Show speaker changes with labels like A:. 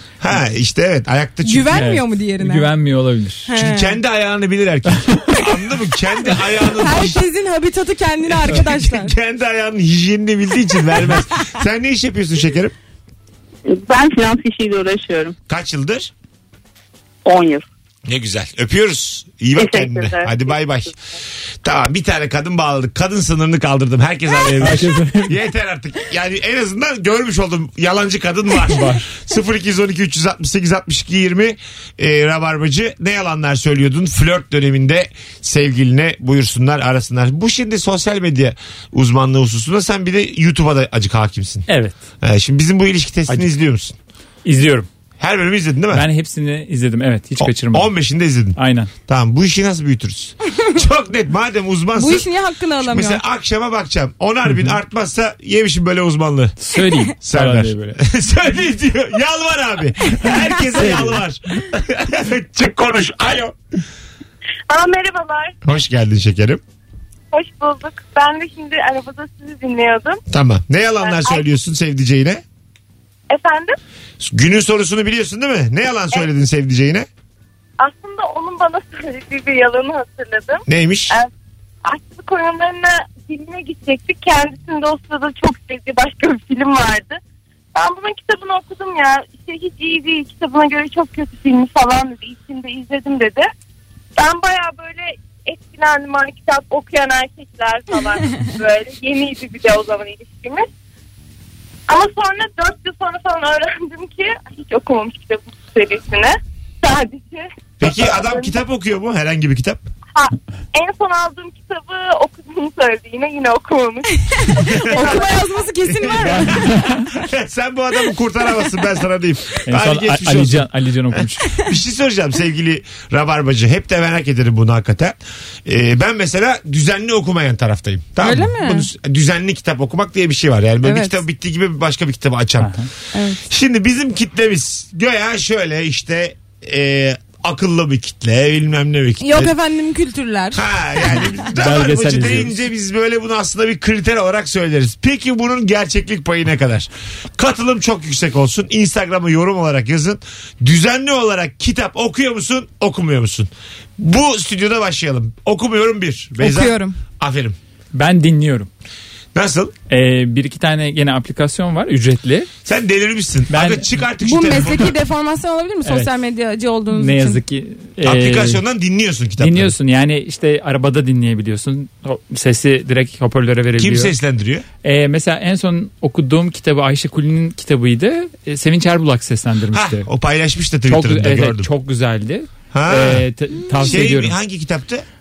A: Ha işte evet ayakta çünkü.
B: Güvenmiyor
C: Evet.
B: mu diğerine?
C: Güvenmiyor olabilir.
A: Çünkü kendi ayağını bilir erkek. Anladın mı? Kendi ayağının
B: Herkesin habitatı kendine arkadaşlar.
A: kendi ayağının hijyenini bildiği için vermez. Sen ne iş yapıyorsun şekerim?
D: Ben finans işiyle uğraşıyorum.
A: Kaç yıldır?
D: 10 yıl.
A: Ne güzel. Öpüyoruz. İyi bak kendine.
D: Teşekkürler.
A: Hadi bay bay. Tamam bir tane kadın bağladık. Kadın sınırını kaldırdım. Herkes anlayabilir. Yeter artık. Yani en azından görmüş oldum. Yalancı kadın var. 0212 368 62 20 e, Rabarbacı. Ne yalanlar söylüyordun? Flört döneminde sevgiline buyursunlar arasınlar. Bu şimdi sosyal medya uzmanlığı hususunda sen bir de YouTube'a da acık hakimsin.
C: Evet.
A: E, şimdi bizim bu ilişki testini izliyor musun?
C: İzliyorum.
A: Her bölümü izledin değil mi?
C: Ben hepsini izledim. Evet hiç
A: O-
C: kaçırmadım.
A: 15'inde izledin.
C: Aynen.
A: Tamam bu işi nasıl büyütürüz? Çok net madem uzmansın.
B: Bu iş niye hakkını alamıyor?
A: Mesela akşama bakacağım. Onar bin artmazsa yemişim böyle uzmanlığı.
C: Söyleyeyim.
A: Serdar.
C: Falan diye böyle.
A: Söyle diyor. Yalvar abi. Herkese yalvar. Çık konuş. Alo.
E: Aa, merhabalar.
A: Hoş geldin şekerim.
E: Hoş bulduk. Ben de şimdi arabada sizi dinliyordum.
A: Tamam. Ne yalanlar söylüyorsun sevdiceğine?
E: Efendim?
A: Günün sorusunu biliyorsun değil mi? Ne yalan söyledin sevdiceğine?
E: Aslında onun bana söylediği bir yalanı hatırladım.
A: Neymiş?
E: Evet. Aşkı koyunlarına Ee, filme gidecektik. Kendisinin de o sırada çok sevdiği başka bir film vardı. Ben bunun kitabını okudum ya. İşte hiç iyi değil. Kitabına göre çok kötü filmi falan dedi. İçinde izledim dedi. Ben baya böyle etkilendim. Hani kitap okuyan erkekler falan böyle. Yeniydi bir de o zaman ilişkimiz. Ama sonra dört yıl sonra falan öğrendim ki hiç okumamış kitabın serisini. Sadece
A: Peki adam kitap okuyor mu? Herhangi bir kitap.
E: Ha, en son aldığım kitabı okuduğunu söyledi. Yine yine okumamış.
B: Okuma yazması kesin var mı?
A: Sen bu adamı kurtaramazsın ben sana diyeyim.
C: En son
A: Hadi
C: Ali,
A: geçmiş olsun.
C: Can, Ali Can okumuş.
A: Bir şey soracağım sevgili Rabarbacı. Hep de merak ederim bunu hakikaten. Ee, ben mesela düzenli okumayan taraftayım. Tamam
B: Öyle
A: mı?
B: mi?
A: Bunu- düzenli kitap okumak diye bir şey var. Yani böyle bir
B: Evet.
A: kitap bittiği gibi başka bir kitabı açan.
B: Evet.
A: Şimdi bizim kitlemiz göya şöyle işte e, akıllı bir kitle bilmem ne bir kitle.
B: Yok efendim kültürler.
A: Ha yani biz- Rabarbacı
C: izliyoruz.
A: deyince biz böyle bunu aslında bir kriter olarak söyleriz. Peki bunun gerçeklik payı ne kadar? Katılım çok yüksek olsun. Instagram'a yorum olarak yazın. Düzenli olarak kitap okuyor musun, okumuyor musun? Bu stüdyoda başlayalım. Okumuyorum bir. Beyza.
B: Okuyorum.
A: Aferin.
C: Ben dinliyorum.
A: Nasıl?
C: Ee, bir iki tane gene aplikasyon var ücretli.
A: Sen delirmişsin.
C: Ben-
A: Aga çık artık şu
B: Bu
A: telefonu.
B: mesleki deformasyon olabilir mi? Sosyal medyacı olduğunuz
C: Ne
B: için.
C: yazık ki. e,
A: Aplikasyondan dinliyorsun kitapları.
C: Dinliyorsun yani işte arabada dinleyebiliyorsun. Ho- Sesi direkt hoparlöre
A: Kim
C: verebiliyor.
A: seslendiriyor?
C: Ee, mesela en son okuduğum kitabı Ayşe Kuli'nin kitabıydı. Ee, Sevinç Erbulak
A: Ha,
C: seslendirmişti.
A: o paylaşmıştı
C: çok,
A: Twitter'da
C: evet, evet,
A: gördüm.
C: çok güzeldi.
A: ha.
C: Ee, te- tavsiye
A: şey,
C: ediyorum.
A: hangi kitaptı?